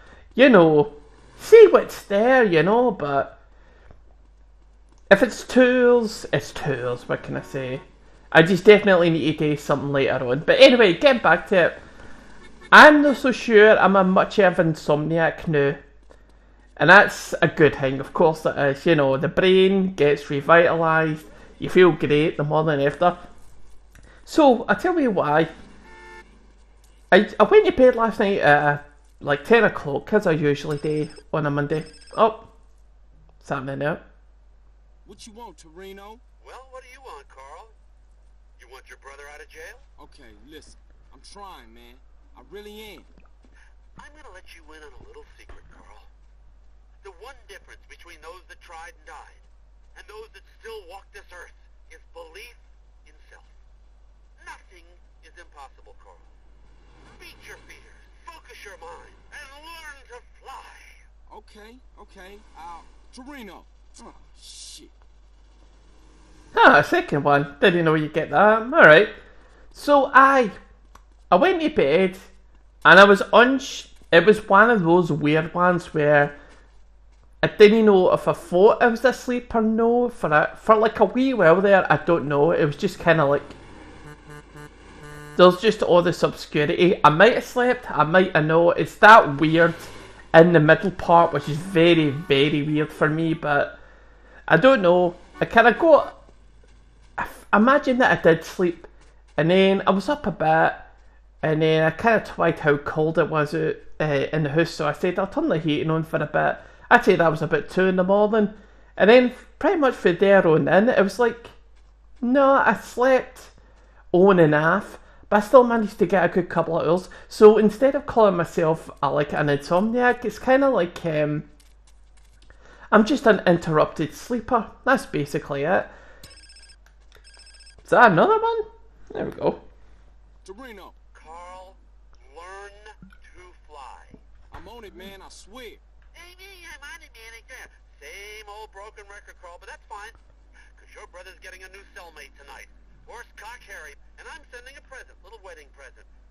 You know, see what's there. You know, but if it's tools, it's tools. What can I say? I just definitely need to do something later on. But anyway, getting back to it. I'm not so sure I'm a much of insomniac now. And that's a good thing, of course it is. You know, the brain gets revitalised, you feel great the morning after. So, I tell you why. I, I went to bed last night at uh, like 10 o'clock, as I usually do on a Monday. Oh, something out. What you want, Toreno? Well, what do you want, Carl? You want your brother out of jail? Okay, listen. I'm trying, man. I really am. I'm gonna let you in on a little secret, Carl. The one difference between those that tried and died and those that still walk this earth is belief in self. Nothing is impossible, Carl. Beat your fears, focus your mind, and learn to fly. Okay, okay. I'll... Toreno! Oh, shit. Ah, second one. Didn't know you get that. Um, Alright. So I I went to bed and I was uns it was one of those weird ones where I didn't know if I thought I was asleep or no for a, for like a wee while there. I don't know. It was just kind of like there's just all this obscurity. I might have slept. I might have not. It's that weird in the middle part, which is very very weird for me. But I don't know. I kind of got. Imagine that I did sleep, and then I was up a bit, and then I kind of twigged how cold it was out uh, in the house. So I said I'll turn the heating on for a bit. I'd say that was about two in the morning, and then pretty much for there on in, it was like, no, I slept on and off, but I still managed to get a good couple of hours. So instead of calling myself uh, like an insomniac, it's kind of like um, I'm just an interrupted sleeper. That's basically it. Is that another one? There we go. Toreno! Carl, learn to fly. I'm on it, man. I swear. Hey, me, I'm on it, man. Ain't? Same old broken record, Carl, but that's fine. Because your brother's getting a new cellmate tonight. Horse cock Harry. And I'm sending a present, little wedding present.